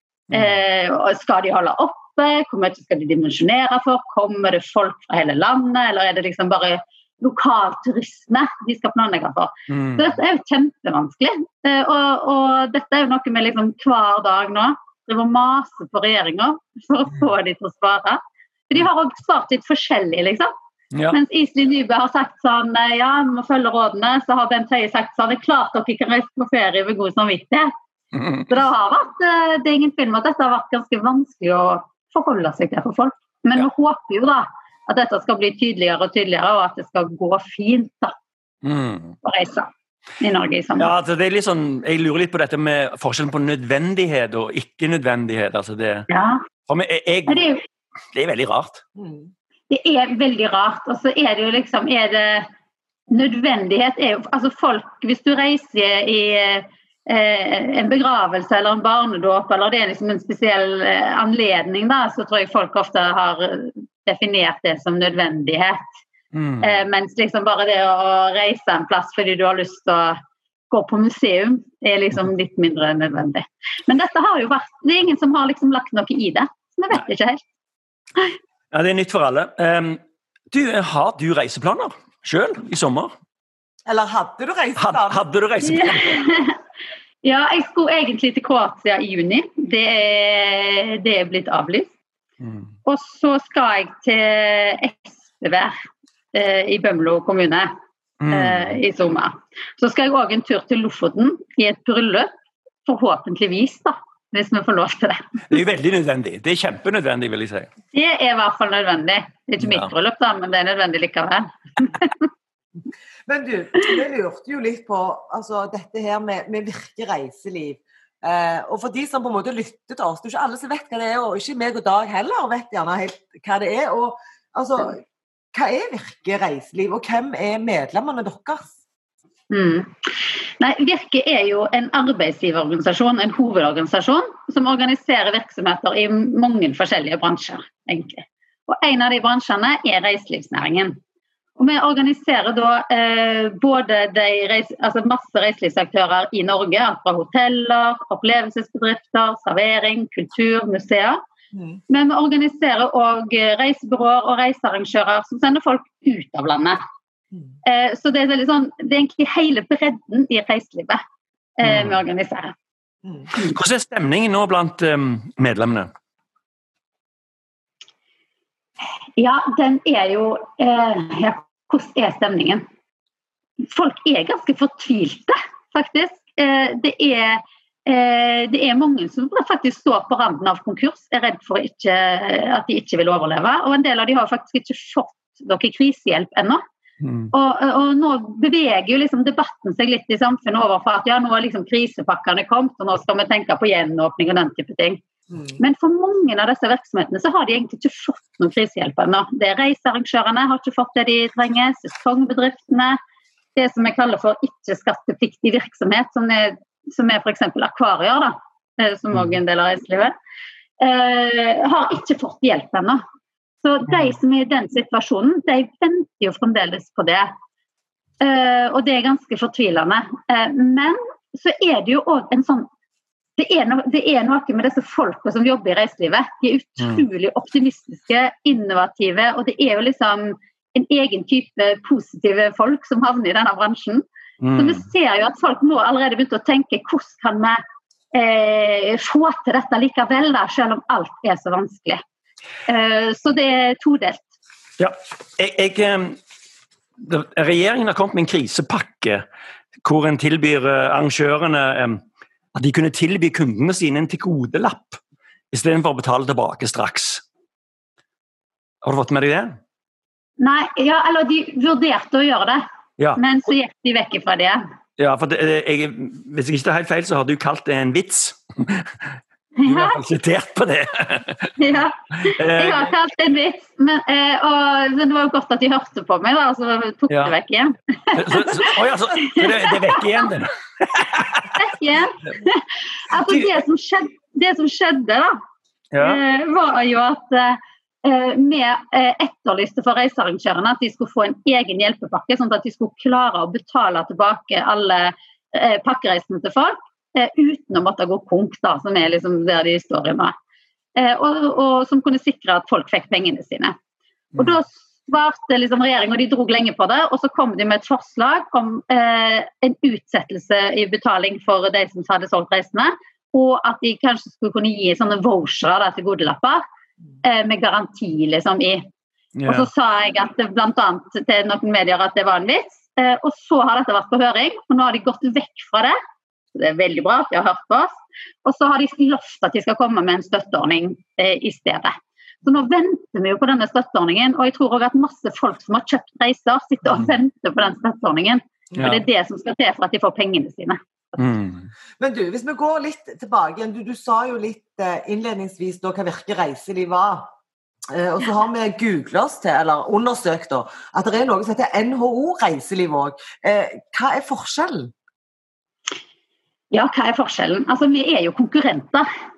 Eh, skal de holde oppe? Hvor mye skal de dimensjonere for? Kommer det folk fra hele landet, eller er det liksom bare lokalturisme de skal planlegge for? Mm. Så dette er jo kjempevanskelig. Eh, og, og dette er jo noe vi liksom hver dag nå driver og maser på regjeringa for å få de til å svare. For de har også svart litt forskjellig, liksom. Ja. Mens Iselin Nybø har sagt sånn eh, ja, vi må følge rådene, så har Bent Høie sagt sånn det er klart dere kan reise på ferie med god samvittighet. Så det har vært, eh, det er ingen tvil om at dette har vært ganske vanskelig å forholde seg til for folk. Men Ja. vi håper jo da at dette skal bli tydeligere og tydeligere, og at det skal gå fint da, Mm. å reise i Norge i sommer. Ja, altså det er litt sånn, Jeg lurer litt på dette med forskjellen på nødvendighet og ikke-nødvendighet. altså det, Ja. for meg, jeg, er det er veldig rart. Mm. Det er veldig rart. Og så er det jo liksom er det Nødvendighet er jo Altså folk Hvis du reiser i eh, en begravelse eller en barnedåp, eller det er liksom en spesiell eh, anledning, da, så tror jeg folk ofte har definert det som nødvendighet. Mm. Eh, mens liksom bare det å reise en plass fordi du har lyst til å gå på museum, er liksom litt mindre nødvendig. Men dette har jo vært Det er ingen som har liksom lagt noe i det. Så vi vet ikke helt. Ja, Det er nytt for alle. Um, du, Har du reiseplaner sjøl i sommer? Eller hadde du reiseplaner? Had, hadde du reiseplaner? Ja, jeg skulle egentlig til Kroatia i juni. Det er, det er blitt avlyst. Mm. Og så skal jeg til Espevær eh, i Bømlo kommune Mm. eh, i sommer. Så skal jeg òg en tur til Lofoten i et bryllup. Forhåpentligvis, da. Hvis vi får lov til det. Det er veldig nødvendig. Det er kjempenødvendig, vil jeg si. Det er i hvert fall nødvendig. Det er ikke Ja. mitt bryllup, da, men det er nødvendig likevel. Men du, vi lurte jo litt på altså, dette her med, med virke reiseliv. Eh, og for de som på en måte lytter til oss, det er ikke alle som vet hva det er, og ikke meg og Dag heller vet gjerne helt hva det er. Og altså, hva er Virke reiseliv, og hvem er medlemmene deres? Mm. Nei, Virke er jo en arbeidsgiverorganisasjon, en hovedorganisasjon, som organiserer virksomheter i mange forskjellige bransjer. egentlig. Og En av de bransjene er reiselivsnæringen. Og Vi organiserer da eh, både de reis, altså masse reiselivsaktører i Norge, fra hoteller, opplevelsesbedrifter, servering, kultur, museer. Mm. Men vi organiserer òg reisebyråer og reisearrangører som sender folk ut av landet. Mm. Eh, så det er, sånn, det er, egentlig hele bredden i reiselivet eh, vi organiserer. Mm. Hvordan er stemningen nå blant um, medlemmene? Ja, den er jo eh, ja, Hvordan er stemningen? Folk er ganske fortvilte, faktisk. Eh, det, er, eh, det er mange som faktisk står på randen av konkurs, er redd for ikke, at de ikke vil overleve. Og en del av de har faktisk ikke fått noe krisehjelp ennå. Mm. Og, og, nå beveger jo liksom debatten seg litt i samfunnet over for at ja, nå har liksom krisepakkene kommet, og nå skal vi tenke på gjenåpning og den type ting. Mm. Men for mange av disse virksomhetene så har de egentlig ikke fått noen krisehjelp ennå. Det er Reisearrangørene har ikke fått det de trenger, sesongbedriftene, det som vi kaller for ikke-skattepliktig virksomhet, som er, som er f.eks. akvarier, da, eh, som òg er en del av reiselivet, eh, har ikke fått hjelp ennå. Så de som er i den situasjonen, de venter jo fremdeles på det. Uh, og det er ganske fortvilende. Uh, men så er det jo òg en sånn det er, no, det er, noe med disse folka som jobber i reiselivet. De er mm. utrolig optimistiske, innovative, og det er jo liksom en egen type positive folk som havner i denne bransjen. Mm. Så vi ser jo at folk nå allerede begynne å tenke hvordan kan vi eh, få til dette likevel, da, selv om alt er så vanskelig. Eh, så det er todelt. Ja, jeg, jeg, eh, regjeringen har kommet med en krisepakke hvor en tilbyr eh, arrangørene at de kunne tilby kundene sine en tilgodelapp istedenfor å betale tilbake straks. Har du fått med deg det? Nei, ja, eller de vurderte å gjøre det, ja. men så gikk de vekk fra det. Ja, for det, jeg, Hvis jeg ikke tar helt feil, så har du kalt det en vits. Du er iallfall sitert på det. ja, jeg har kalt en vits. Men, og, men, det var jo godt at de hørte på meg, da, så tok ja. det vekk igjen. så, så, å, ja, så, det, det vekk igjen, det? vekk igjen. altså, det som skjedde, det som skjedde da, ja. var jo at eh, vi eh, etterlyste for reisearrangørene at de skulle få en egen hjelpepakke, sånn at de skulle klare å betale tilbake alle eh, pakkereisene til folk eh, uten å måtte gå konk, da, som er liksom der de står i nå. Og, og, som kunne sikre at folk fikk pengene sine. Og Da svarte liksom regjeringa, de dro lenge på det, og så kom de med et forslag om eh, en utsettelse i betaling for de som hadde solgt reisene, og at de kanskje skulle kunne gi sånne vouchere til godelapper eh, med garanti liksom i. Yeah. Og så sa jeg at bl.a. til noen medier at det var en vits. Eh, og så har dette vært på høring, og nå har de gått vekk fra det. Det er veldig bra at de har hørt på oss. Og så har de lovt at de skal komme med en støtteordning eh, i stedet. Så nå venter vi jo på denne støtteordningen, og jeg tror òg at masse folk som har kjøpt reiser, sitter og mm. venter på den støtteordningen. For ja. det er det som skal til for at de får pengene sine. Mm. Men du, hvis vi går litt tilbake igjen. Du, du sa jo litt eh, innledningsvis da hva Virke reiseliv var. Eh, og så har vi googla oss til, eller undersøkt, da, at det er noe som heter NHO reiseliv òg. Eh, hva er forskjellen? Ja, hva er forskjellen? Altså, vi er jo konkurrenter.